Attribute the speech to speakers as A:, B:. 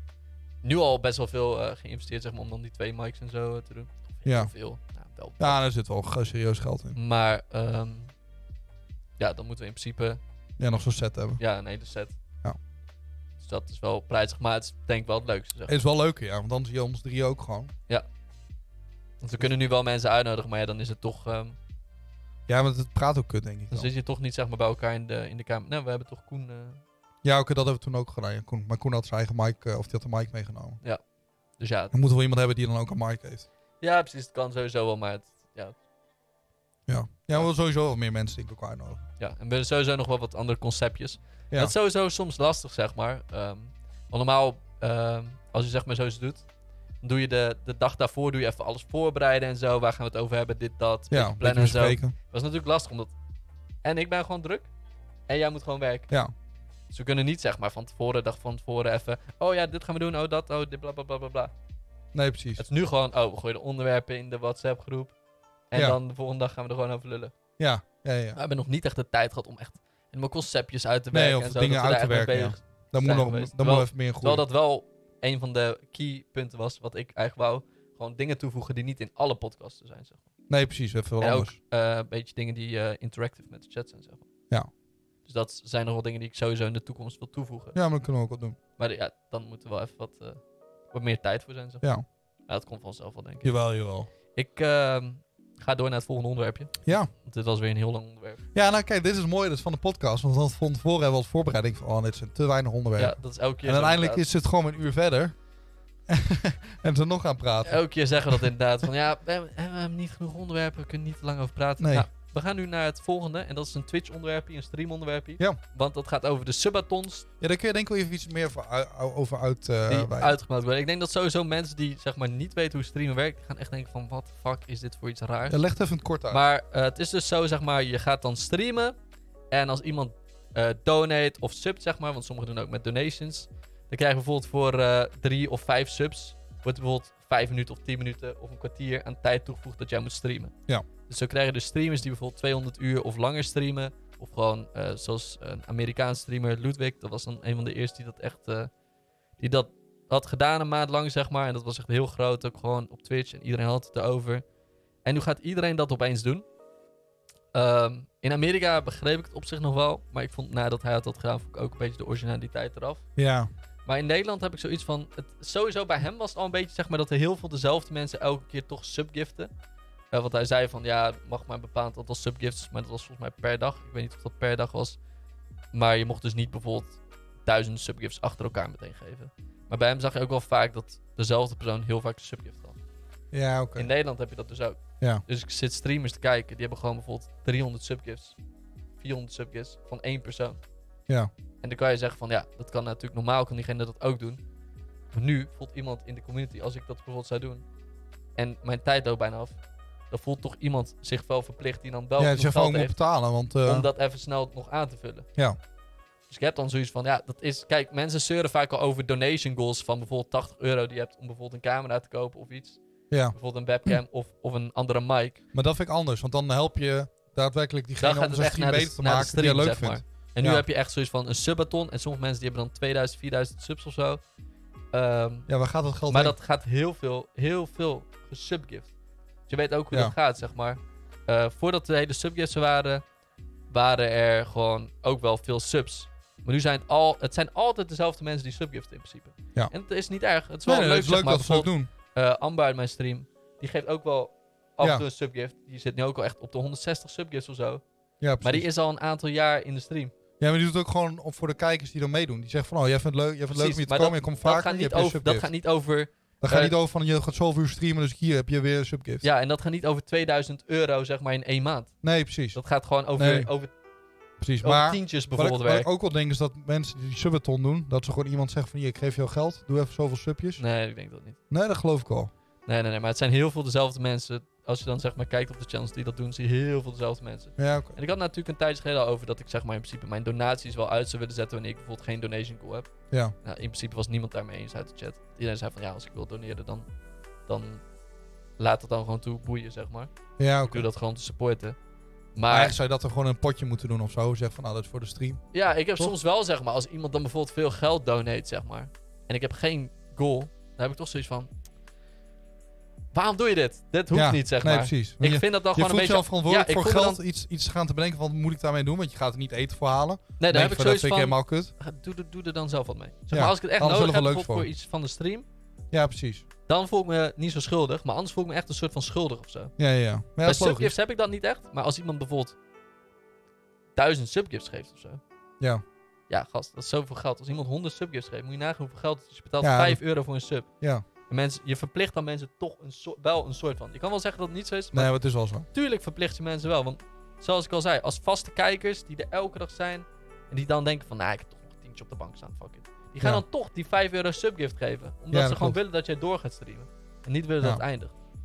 A: nu al best wel veel eh, geïnvesteerd, zeg maar, om dan die twee mics en zo eh, te doen. Of
B: Ja.
A: heel veel. Nou, wel.
B: Ja, daar zit wel ge- serieus geld in.
A: Maar, ehm, ja, dan moeten we in principe,
B: Ja, nog zo'n set hebben.
A: ja, een hele set.
B: Ja.
A: Dus dat is wel prijzig, maar het is denk ik wel het leukste, zeg.
B: Het is wel leuker, ja. Want dan zie je ons drie ook gewoon.
A: Want we kunnen nu wel mensen uitnodigen, maar ja, dan is het toch, ehm,
B: Ja, want het praat ook kut, denk ik
A: dan
B: dan.
A: zit je toch niet, zeg maar, bij elkaar in de, in de kamer. Nou, we hebben toch Koen, eh,
B: Ja, oké, dat hebben we toen ook gedaan. ja. Koen, maar Koen had zijn eigen mic, eh, of die had de mic meegenomen.
A: dus ja. het-
B: Dan moeten we wel iemand hebben die dan ook een mic heeft.
A: Ja, precies, het kan sowieso wel, maar het,
B: Ja, ja we willen sowieso wel meer mensen denk ik ook uitnodigen.
A: ja. En we hebben sowieso nog wel wat andere conceptjes.
B: Ja.
A: Dat is sowieso soms lastig, zeg maar. Ehm, want normaal, ehm, als je zeg maar zoiets doet, dan doe je de, de dag daarvoor doe je even alles voorbereiden en zo. Waar gaan we het over hebben? Dit, dat.
B: Ja,
A: Ja,
B: een beetje
A: plannen en zo. Dat
B: bespreken.
A: is natuurlijk lastig, omdat... En ik ben gewoon druk. En jij moet gewoon werken.
B: Ja,
A: Dus we kunnen niet, zeg maar, van tevoren, dag van tevoren even... Oh ja, dit gaan we doen. Oh, dat. Oh, dit, bla, bla, bla, bla, bla.
B: nee, precies.
A: Het is nu gewoon... Oh, we gooien de onderwerpen in de WhatsApp-groep. En
B: Ja.
A: dan de volgende dag gaan we er gewoon over lullen.
B: Ja, ja, ja.
A: Maar we hebben nog niet echt de tijd gehad om echt helemaal conceptjes uit te
B: Nee,
A: werken.
B: of
A: en zo,
B: dingen
A: dat we
B: uit
A: daar
B: te
A: echt mee
B: werken,
A: bezig
B: Dan moet
A: zijn
B: nog
A: geweest.
B: dan moet
A: Wel-
B: we even meer in groeien.
A: Terwijl dat wel een van de key punten was wat ik eigenlijk wou. Gewoon dingen toevoegen die niet in alle podcasten zijn. Zeg maar.
B: Nee, precies. Even wat
A: En ook-
B: anders.
A: Eh, een beetje dingen die eh, interactive met de chat zijn. Zeg maar.
B: Ja.
A: Dus dat zijn nog wel dingen die ik sowieso in de toekomst wil toevoegen.
B: Ja, maar dat kunnen we ook wat doen.
A: Maar ja, dan moet er wel even wat, eh, wat meer tijd voor zijn. Zeg maar.
B: Ja,
A: Maar dat komt vanzelf wel, denk ik.
B: jawel, jawel.
A: Ik ehm, ga door naar het volgende onderwerpje.
B: Ja.
A: Want dit was weer een heel lang onderwerp.
B: Ja, nou kijk, dit is mooi. Dit is van de podcast. Want dan van tevoren hebben we als voorbereiding van... Oh, dit zijn te weinig onderwerpen.
A: Ja, dat is elke keer
B: en
A: zo
B: uiteindelijk
A: inderdaad.
B: is het gewoon een uur verder. en ze nog gaan praten.
A: Elke keer zeggen we dat inderdaad. Van ja, we hebben, we hebben niet genoeg onderwerpen. We kunnen niet te lang over praten.
B: Nee.
A: Nou, we gaan nu naar het volgende. En dat is een Twitch-onderwerpje, een stream-onderwerpje.
B: Ja.
A: Want dat gaat over de subatons
B: Ja, daar kun je denk ik wel even iets meer voor, u- u- over uit... eh,
A: die
B: wijden.
A: uitgemaakt worden. Ik denk dat sowieso mensen die zeg maar niet weten hoe streamen werkt, die gaan echt denken van wat fuck is dit voor iets raars.
B: Ja, leg het even kort uit.
A: Maar eh, het is dus zo, zeg maar, je gaat dan streamen. En als iemand eh, donate of subt, zeg maar, want sommigen doen ook met donations. Dan krijg je bijvoorbeeld voor eh, drie of vijf subs, wordt bijvoorbeeld vijf minuten of tien minuten of een kwartier aan tijd toegevoegd dat jij moet streamen.
B: Ja.
A: Dus zo krijgen dus streamers die bijvoorbeeld 200 uur of langer streamen. Of gewoon, eh, zoals een Amerikaans streamer, Ludwig, dat was dan een van de eerste die dat echt, eh, die dat had gedaan een maand lang, zeg maar. En dat was echt heel groot, ook gewoon op Twitch en iedereen had het erover. En nu gaat iedereen dat opeens doen. Ehm, in Amerika begreep ik het op zich nog wel. Maar ik vond nadat hij het had gedaan, vond ik ook een beetje de originaliteit eraf.
B: ja,
A: Maar in Nederland heb ik zoiets van. Het, sowieso bij hem was het al een beetje zeg maar dat er heel veel dezelfde mensen elke keer toch subgiften. Eh, want hij zei van ja, mag maar een bepaald aantal subgifts. Maar dat was volgens mij per dag. Ik weet niet of dat per dag was. Maar je mocht dus niet bijvoorbeeld duizend subgifts achter elkaar meteen geven. Maar bij hem zag je ook wel vaak dat dezelfde persoon heel vaak de subgift had.
B: ja oké.
A: In Nederland heb je dat dus ook.
B: Ja.
A: Dus ik zit streamers te kijken, die hebben gewoon bijvoorbeeld 300 subgifts, 400 subgifts van één persoon.
B: Ja.
A: En dan kan je zeggen van ja, dat kan natuurlijk normaal, kan diegene dat ook doen. Maar nu voelt iemand in de community, als ik dat bijvoorbeeld zou doen, en mijn tijd loopt bijna af, dan voelt toch iemand zich wel verplicht die dan wel
B: Ja,
A: genoeg
B: het is
A: geld
B: gewoon moet
A: heeft
B: betalen, want... eh,
A: om dat even snel nog aan te vullen.
B: Ja.
A: Dus ik heb dan zoiets van, ja, dat is... Kijk, mensen zeuren vaak al over donation goals van bijvoorbeeld 80 euro die je hebt om bijvoorbeeld een camera te kopen of iets.
B: ja,
A: Bijvoorbeeld een webcam of, of een andere mic.
B: maar dat vind ik anders. Want dan help je daadwerkelijk
A: Dan
B: diegene
A: gaat
B: om
A: het
B: zijn
A: echt
B: stream
A: naar de,
B: beter te
A: naar de
B: maken die
A: stream,
B: je leuk
A: zeg
B: vindt.
A: maar. En nu
B: Ja.
A: heb je echt zoiets van een subathon. En sommige mensen die hebben dan 2000, 4000 subs of zo. Ehm,
B: Ja, waar gaat dat geld
A: maar
B: heen?
A: dat gaat heel veel, heel veel gesubgift. Dus je weet ook hoe
B: Ja.
A: dat gaat, zeg maar. Eh, voordat de hele subgifts er waren, waren er gewoon ook wel veel subs. Maar nu zijn het al, het zijn altijd dezelfde mensen die subgiften in principe.
B: Ja.
A: En het is niet erg. Het is wel
B: Nee, nee,
A: leuk,
B: het is leuk
A: zeg maar.
B: dat ze dat doen.
A: Eh, Amber uit mijn stream, die geeft ook wel af
B: Ja.
A: en toe een subgift. Die zit nu ook al echt op de 160 subgifts of zo.
B: Ja,
A: Maar die
B: precies.
A: is al een aantal jaar in de stream.
B: Ja, maar die doet het ook gewoon om- voor de kijkers die dan meedoen. Die zegt van, oh, jij vindt het leuk, jij vindt het leuk om hier
A: Precies,
B: te komen, je komt
A: dat,
B: vaker,
A: gaat
B: je hebt
A: niet
B: je
A: over, dat
B: subgift.
A: gaat niet over.
B: Dan gaat
A: eh,
B: niet over van, je gaat zoveel uur streamen, dus hier heb je weer een subgift.
A: Ja, en dat gaat niet over 2000 euro, zeg maar, in één maand.
B: Nee, precies.
A: Dat gaat gewoon over,
B: Nee,
A: over,
B: precies.
A: over
B: Maar
A: tientjes
B: wat ik,
A: bijvoorbeeld
B: wat ik
A: werken.
B: ook wel denk is dat mensen die subathon doen, dat ze gewoon iemand zeggen van, hier, ik geef jou geld, doe even zoveel subjes.
A: Nee, ik denk dat niet.
B: Nee, dat geloof ik al.
A: Nee, nee, nee. Maar het zijn heel veel dezelfde mensen als je dan zeg maar kijkt op de channels die dat doen, zie je heel veel dezelfde mensen.
B: Ja, oké.
A: En ik had natuurlijk een tijdje geleden al over dat ik zeg maar in principe mijn donaties wel uit zou willen zetten wanneer ik bijvoorbeeld geen donation goal heb.
B: ja.
A: Nou, in principe was niemand daarmee eens uit de chat. Iedereen zei van ja, als ik wil doneren, dan, dan laat het dan gewoon toe boeien, zeg maar.
B: ja
A: Ik
B: oké.
A: doe dat gewoon om te supporten.
B: Maar
A: Maar
B: eigenlijk zou je dat dan gewoon in een potje moeten doen of zo. Zeg van, nou, dat is voor de stream.
A: ja, ik heb
B: Toch?
A: soms wel zeg maar, als iemand dan bijvoorbeeld veel geld donate, zeg maar. En ik heb geen goal, dan heb ik toch zoiets van. Waarom doe je dit? Dit hoeft
B: Ja,
A: niet, zeg
B: nee,
A: maar.
B: precies. Want
A: Ik
B: je
A: vind dat dan
B: je
A: gewoon
B: voelt
A: een beetje.
B: jezelf verantwoordelijk
A: Ja, ik
B: voor
A: voel me
B: geld iets, iets gaan te bedenken van, wat moet ik daarmee doen? Want je gaat er niet eten voor halen.
A: Nee, daar heb
B: Denk
A: ik
B: je van, dat
A: zoiets
B: vind ik
A: van.
B: helemaal kut.
A: ga- Doe, doe, doe er dan zelf wat mee. Zeg
B: Ja,
A: maar, als ik het echt
B: anders
A: nodig
B: willen
A: heb
B: we
A: bijvoorbeeld
B: leuks
A: voor.
B: voor.
A: iets van de stream,
B: Ja, precies.
A: dan voel ik me niet zo schuldig. Maar anders voel ik me echt een soort van schuldig of zo.
B: Ja, ja, ja. Maar ja, dat
A: Bij
B: is logisch.
A: subgifts heb ik dat niet echt. Maar als iemand bijvoorbeeld duizend subgifts geeft of zo.
B: Ja.
A: Ja, gast, dat is zoveel geld. Als iemand 100 subgifts geeft, moet je nagaan hoeveel geld het is. Je betaalt
B: Ja,
A: 5 euro voor een sub.
B: Ja.
A: En mensen, je verplicht dan mensen toch een soort- wel een soort van. Je kan wel zeggen dat het niet zo is, maar
B: Nee, maar het is wel zo.
A: natuurlijk verplicht je mensen wel. Want zoals ik al zei, als vaste kijkers die er elke dag zijn. En die dan denken van, nou, ik heb toch nog een tientje op de bank staan, fuck it. Die gaan
B: Ja.
A: dan toch die 5 euro subgift geven. Omdat ze
B: dat
A: gewoon
B: klopt.
A: willen dat jij door gaat streamen. En niet willen dat
B: Ja.
A: het eindigt.